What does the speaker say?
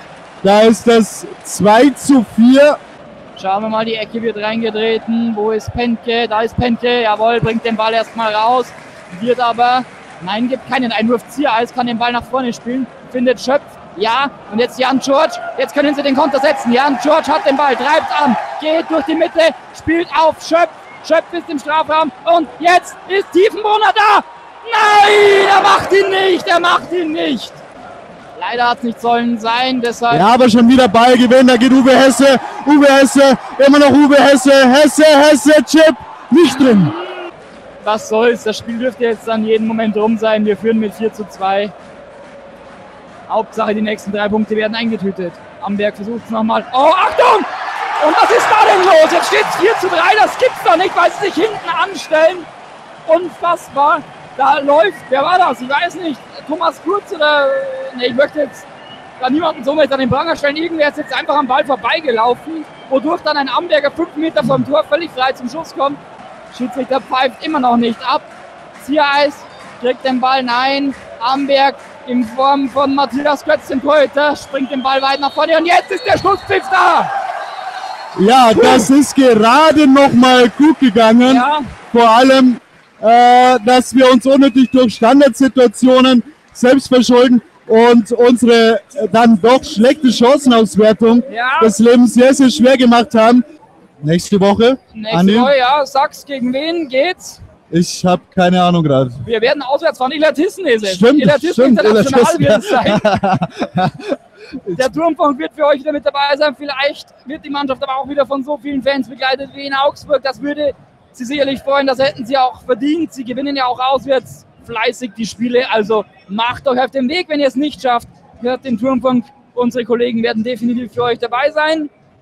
Da ist das 2 zu 4. Schauen wir mal, die Ecke wird reingetreten. Wo ist Penke? Da ist Penke. Jawohl, bringt den Ball erstmal raus. Wird aber, nein, gibt keinen Einwurf. Ziereis kann den Ball nach vorne spielen. Findet Schöpf. Ja, und jetzt Jan George. Jetzt können sie den Konter setzen. Jan George hat den Ball, treibt an, geht durch die Mitte, spielt auf Schöpf. Schöpf ist im Strafraum und jetzt ist Tiefenbrunner da. Nein, er macht ihn nicht, er macht ihn nicht. Leider hat es nicht sollen sein, deshalb. Ja, aber schon wieder Ballgewinn. Da geht Uwe Hesse. Uwe Hesse, immer noch Uwe Hesse. Hesse, Hesse, Chip. Nicht drin. was soll's, das Spiel dürfte jetzt dann jeden Moment rum sein. Wir führen mit 4 zu 2. Hauptsache, die nächsten drei Punkte werden eingetütet. Amberg versucht es nochmal. Oh, Achtung! Und was ist da denn los? Jetzt steht es 4 zu 3, das gibt's doch nicht, weil sie sich hinten anstellen. Unfassbar. Da läuft, wer war das? Ich weiß nicht. Thomas Kurz oder. Ne, ich möchte jetzt da niemanden so mit an den Pranger stellen. Irgendwer ist jetzt einfach am Ball vorbeigelaufen, wodurch dann ein Amberger fünf Meter vom Tor völlig frei zum Schuss kommt. Schiedsrichter pfeift immer noch nicht ab. Ziereis kriegt den Ball, nein. Amberg in Form von Matthias Götz, den Torhüter, springt den Ball weit nach vorne und jetzt ist der Schlusspfiff da. Ja, das ist gerade noch mal gut gegangen. Ja, Vor allem, äh, dass wir uns unnötig durch Standardsituationen selbst verschulden und unsere äh, dann doch schlechte Chancenauswertung Ja. das Leben sehr, sehr schwer gemacht haben. Nächste Woche, nächste Andi, Woche, ja, sag's, gegen wen geht's? ich habe keine Ahnung gerade. Wir werden auswärts. Illertissen ist es. Stimmt, Illertissen stimmt, International Illertissen. wird es sein. Der Turmfunk wird für euch wieder mit dabei sein. Vielleicht wird die Mannschaft aber auch wieder von so vielen Fans begleitet wie in Augsburg. Das würde sie sicherlich freuen. Das hätten sie auch verdient. Sie gewinnen ja auch auswärts fleißig die Spiele. Also macht euch auf den Weg, wenn ihr es nicht schafft. Hört den Turmfunk. Unsere Kollegen werden definitiv für euch dabei sein.